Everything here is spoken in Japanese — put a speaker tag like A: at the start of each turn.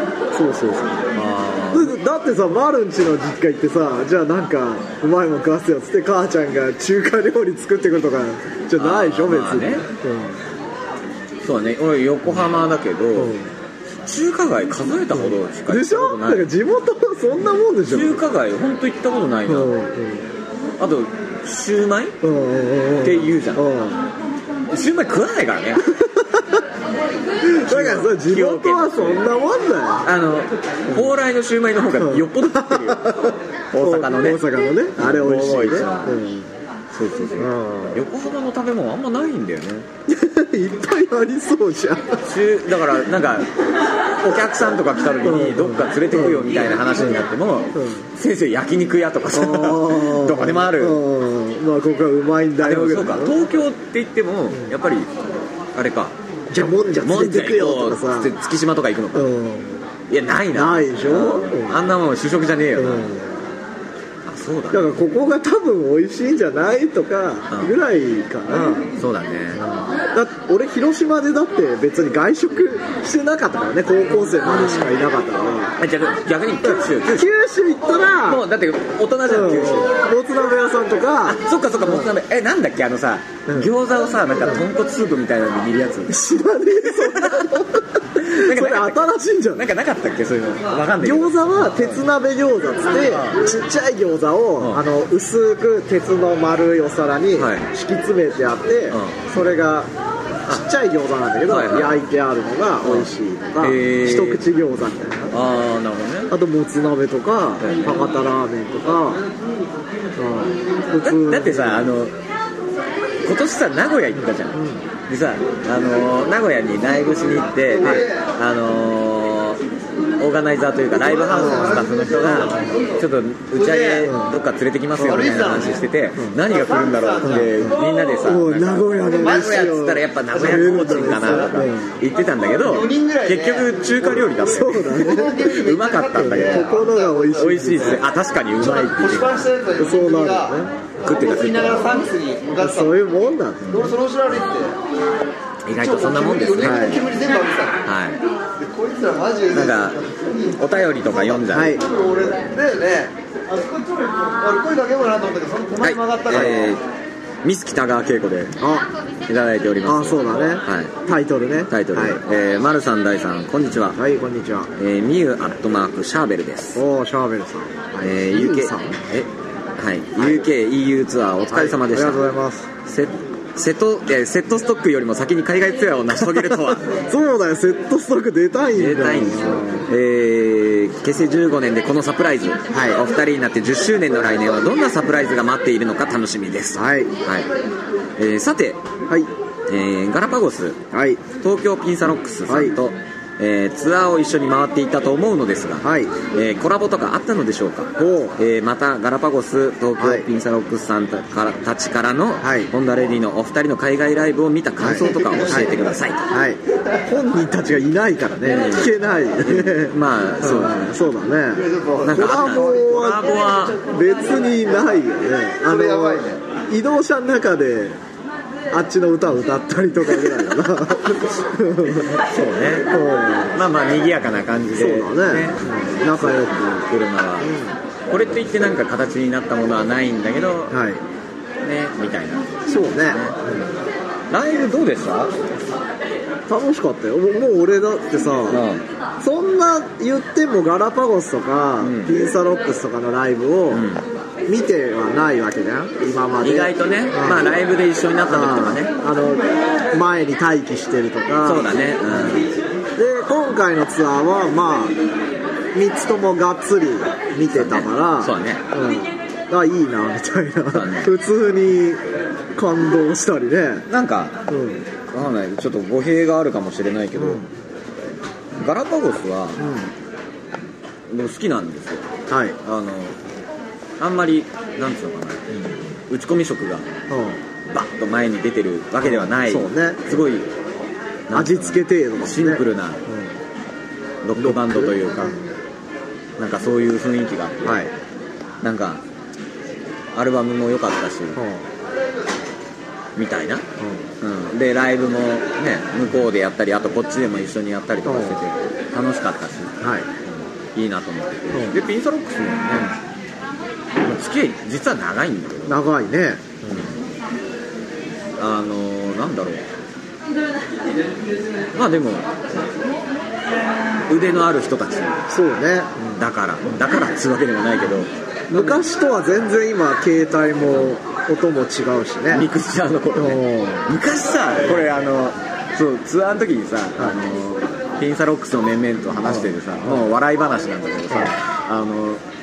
A: そうそうそ
B: あ
A: うだってだってさマルンチの実家行ってさじゃあなんかうまいもん食わせよっつって母ちゃんが中華料理作ってくるとかじゃないでしょ
B: あ
A: 別
B: まあ
A: に、
B: ねーそうね俺横浜だけど、
A: うんうん
B: 中華街数えたほどしか行
A: で
B: っ
A: した
B: こ
A: ょ
B: と
A: だ
B: な
A: か
B: い
A: ら地元はそんなもんでしょ
B: 中華街ほんと行ったことないな、
A: うんうん
B: あとシューマイ
A: うんうんうん
B: って言うじゃん
A: うん
B: シューマイ食わな いからね
A: だからさ地元はそんなもんだよ
B: あの蓬莱のシューマイの方がよっぽど食ってるよ大阪のね
A: 大阪のねあれ美味しいね、うん
B: そうそうそう横浜の食べ物あんまないんだよね
A: いっぱいありそうじゃん
B: 中だからなんかお客さんとか来た時にどっか連れてこようみたいな話になっても
A: ん
B: 先生焼肉屋とかさ どこでもある
A: うんまあここはうまいんだ
B: あで
A: よ
B: もそうか
A: ぐらいの
B: 東京って言ってもやっぱりあれか
A: じゃあもんじゃ連
B: も
A: れ
B: んじ
A: て
B: ゃ
A: くよ
B: 行
A: と
B: こう
A: かさ
B: っつって月島とか行くのか
A: うん
B: いやないな
A: ないでしょ
B: うんあんなもん主食じゃねえよ
A: う
B: なんあそうだ
A: だからここが多分美味しいんじゃないとかぐらいかな、
B: そうだね
A: だって俺広島でだって別に外食してなかったからね高校生までしかいなかったから
B: あ逆逆に九州
A: 九
B: 九
A: 州行ったら
B: 州もうだって大人じゃん九州
A: もつ鍋屋さんとか
B: あそっかそっかもつ鍋えなんだっけあのさ
A: ん
B: 餃子をさなんか豚骨スープみたいなので煮るやつ
A: 知らねえそんなのそれ新しいんじゃな
B: ないんかなかったっけそういうのわかんないけど
A: 餃子は鉄鍋餃子っつってちっちゃい餃子を、
B: うん
A: あの薄く鉄の丸いお皿に引
B: はい
A: き詰めてあって、
B: うん
A: それがちっちゃい餃子なんだけど、
B: はいはい
A: 焼いてあるのが美味しいとか、
B: うんへー
A: 一口餃子みたいな
B: ああなるほどね
A: あともつ鍋とか、
B: いはい
A: 博多ラーメンとか、うん、普通
B: だ
A: に
B: だってさあの今年さ名古屋行ったじゃん、でさあの名古屋にライブしに行って、であのオーガナイザーというかライブハウスのスタッフの人がちょっと打ち上げどっか連れてきますよみたいな話してて何が来るんだろうってみんなでさ
A: おう
B: な
A: 名
B: んか
A: 古屋の
B: 名古屋っつったらやっぱ名古屋コーチンかなとか言ってたんだけど結局中華料理だったよね
A: そうだ
B: うまかったんだけど
A: ここのが美味しい
B: 美味しいっすねあ確かにうまいっていう
C: 腰パンしたやつだよ
A: そうなんだよね
C: 食ってた食いながらサンクスに向かってた
A: そういうもんだね
C: 俺その後ろ歩いて
B: 意外とそんなもんですね
C: 煙煙全部浴びてた
B: はい
C: でこいつらマジで
B: なんか、お便りとか読んじゃう。
A: はい
C: 俺だよねあそこちょっと俺声だけもなと思ったけどその手
B: は
C: 前
B: い
C: 曲がったから、
B: えーミス北川景子で
A: あ
B: いただいております。
A: あそうだね、
B: は
A: タイトルね
B: い。タイトル。
A: はい、
B: えー、まるさん、大さん、こんにちは。
A: はい、こんにちは
B: えー、みゆアットマーク、シャーベルです。
A: おーシャーベルさん、
B: え
A: ミ
B: ー、
A: ユ
B: UK
A: さん、
B: え、はい、UK、EU ツアーお疲れ様でし
A: あ
B: た
A: りが。とうございます
B: セセット、えーセットストックよりも先に海外ツアーを成し遂げるとは。
A: そうだよセットストック出たいんだ
B: 出
A: よ
B: たいんですよ、えー、結成15年でこのサプライズ、はい、お二人になって10周年の来年はどんなサプライズが待っているのか楽しみです、
A: はい
B: はいえーさて、
A: はい
B: えーガラパゴス
A: はい
B: 東京ピンサロックスさんと、
A: はい
B: えーツアーを一緒に回っていたと思うのですが、
A: はい
B: えーコラボとかあったのでしょうか、
A: お
B: えーまたガラパゴス東
A: はい
B: 京ピンサロックスさんたからたちからの、
A: はい
B: ホンダレディのお二人の海外ライブを見た感想とかを教えてください、
A: はい本人たちがいないからね聞けない
B: まあそうですね
A: んそうだね
B: なん
A: コ
B: か
A: ラ
B: あった
A: ボ
B: コラボ
A: は
B: は
A: 別にないよねあ
C: それやばいね
A: の移動車の中であっちの歌を歌ったりとかぐらいだな
B: そうねまあまあ賑やかな感じ
A: そ
B: で
A: うだねうん仲良く
B: 車は、これといってなんか形になったものはないんだけど、
A: はい
B: ねみたいな
A: そうね
B: ライブどうでした
A: 楽しかったよもうもう俺だってさ、そんな言ってもガラパゴスとか、
B: ん
A: ピンサロックスとかのライブを
B: ん
A: 見てはないわけじゃん今まで
B: 意外とね、
A: うん
B: まあライブで一緒になった時とかね、
A: あの前に待機してるとか
B: そうだね、
A: で今回のツアーはまあ3つともがっつり見てたから
B: そうだね
A: うんあいいなみたい
B: そうだ
A: な、
B: ね
A: 普通に感動したりね、
B: うん、なんか
A: うん、
B: わかんないちょっと語弊があるかもしれないけど、
A: うん
B: ガラパゴスは、でも好きなんですよ
A: はい、
B: あのあんまりなんつうのかな、打ち込み色が
A: う
B: バッと前に出てるわけではない、
A: そうね
B: すごい
A: ん、味付け程度です
B: シ
A: ね
B: ンプルなロックバンドというか、なんかそういう雰囲気があって、
A: はい、
B: なんかアルバムも良かったし、
A: う
B: みたいな、
A: んうん
B: うん、でライブもね向こうでやったりあとこっちでも一緒にやったりとかしてて楽しかったし
A: はい、
B: いいなと思ってて、
A: うん
B: でピンサロックスもねもう付き合い実は長いんだけど
A: 長いね、
B: あのー、なんだろうまあでも腕のある人たち
A: そうね、
B: だからだからっつうわけでもないけど
A: 昔とは全然今、携帯も音も違うし
B: ミ
A: ね、
B: クスチャーの頃ね
A: お
B: 昔さこれあのそうツアーの時にさ、あのピンサロックスの面々と話しててさ、もう笑い話なんだけどさ、あの